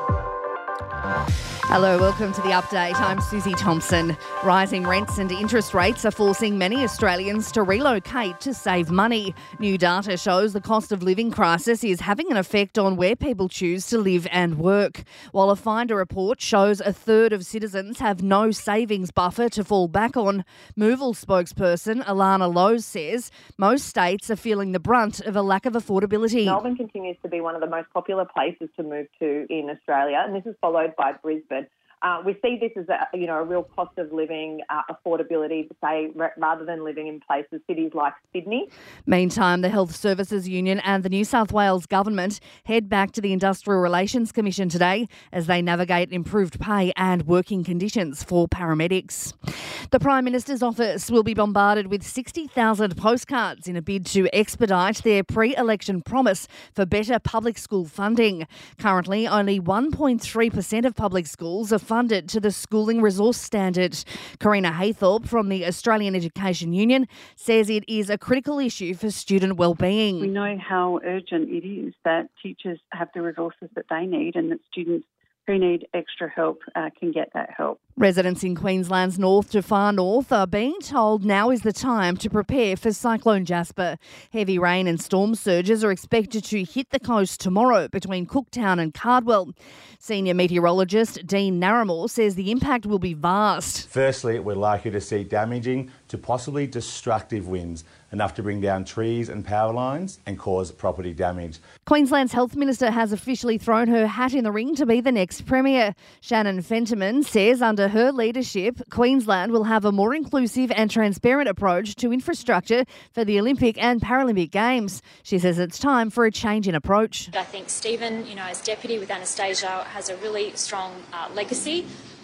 Hello, welcome to the update. I'm Susie Thompson. Rising rents and interest rates are forcing many Australians to relocate to save money. New data shows the cost of living crisis is having an effect on where people choose to live and work. While a Finder report shows a third of citizens have no savings buffer to fall back on, Muval spokesperson Alana Lowe says most states are feeling the brunt of a lack of affordability. Melbourne continues to be one of the most popular places to move to in Australia, and this is followed by Brisbane. Uh, we see this as a you know a real cost of living uh, affordability, say rather than living in places cities like Sydney. Meantime, the Health Services Union and the New South Wales government head back to the Industrial Relations Commission today as they navigate improved pay and working conditions for paramedics. The Prime Minister's office will be bombarded with 60,000 postcards in a bid to expedite their pre-election promise for better public school funding. Currently, only 1.3% of public schools are funded to the schooling resource standard. Correna Haythorpe from the Australian Education Union says it is a critical issue for student well-being. We know how urgent it is that teachers have the resources that they need and that students who need extra help uh, can get that help. Residents in Queensland's north to far north are being told now is the time to prepare for Cyclone Jasper. Heavy rain and storm surges are expected to hit the coast tomorrow between Cooktown and Cardwell. Senior meteorologist Dean Narramore says the impact will be vast. Firstly, we're likely to see damaging to possibly destructive winds, enough to bring down trees and power lines and cause property damage. Queensland's Health Minister has officially thrown her hat in the ring to be the next Premier. Shannon Fentiman says under under her leadership, Queensland will have a more inclusive and transparent approach to infrastructure for the Olympic and Paralympic Games. She says it's time for a change in approach. I think Steven, you know, as deputy with Annastacia, has a really strong uh, legacy